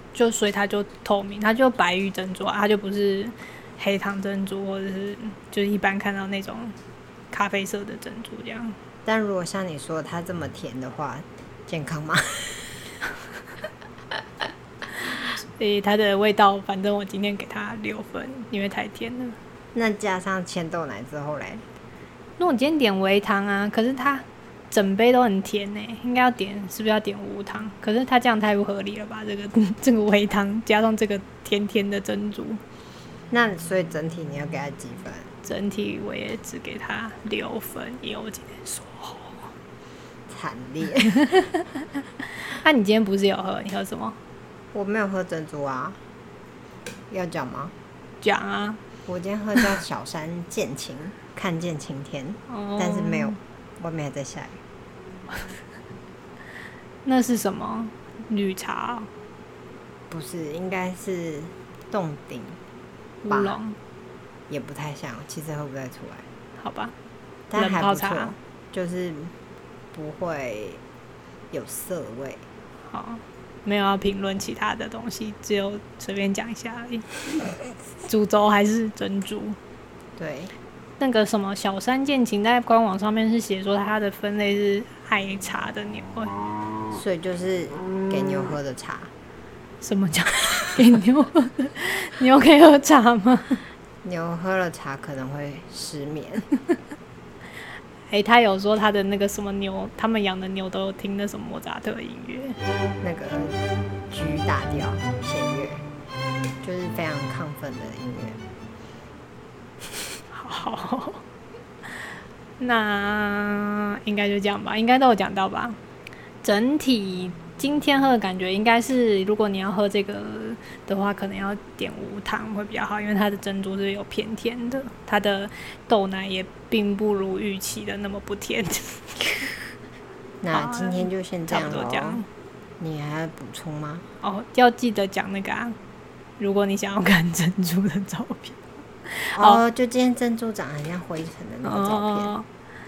就所以它就透明，它就白玉珍珠啊，它就不是黑糖珍珠或者是嗯就是一般看到那种咖啡色的珍珠这样。但如果像你说它这么甜的话，健康吗？ 所以它的味道，反正我今天给它六分，因为太甜了。那加上千豆奶之后嘞，那我今天点微糖啊，可是它整杯都很甜呢、欸应该要点是不是要点无糖？可是它这样太不合理了吧？这个 这个微糖加上这个甜甜的珍珠，那所以整体你要给它几分？整体我也只给它六分，因为我今天说好。惨烈！那、啊你今天不是有喝？你喝什么？ 我没有喝珍珠啊，要讲吗？讲啊。我今天喝叫小山见晴， 看见晴天，哦但是没有，外面还在下雨。那是什么？绿茶哦、不是，应该是冻顶，乌吧龙，也不太像，其实喝不太出来。好吧。但冷还泡不错茶，就是不会有涩味。好，没有要评论其他的东西，只有随便讲一下 而已。主轴还是珍珠。对，那个什么小山剑琴在官网上面是写说它的分类是爱茶的牛呃味，所以就是给牛喝的茶。什么叫 给牛喝的？牛可以喝茶吗？牛喝了茶可能会失眠， 诶、他有说他的那个什么牛，他们养的牛都有听那什么莫扎特音乐。那个 G 大调弦乐，就是非常亢奋的音乐。好，那应该就这样吧，应该都有讲到吧。整体今天喝的感觉应该是，如果你要喝这个的话，可能要点无糖会比较好，因为它的珍珠是有偏甜的，它的豆奶也并不如预期的那么不甜。那好今天就先这差样啊不多喽这样。你还要补充吗？哦，要记得讲那个啊，如果你想要看珍珠的照片，哦哦，就今天珍珠长得很像灰尘的那个照片。哦，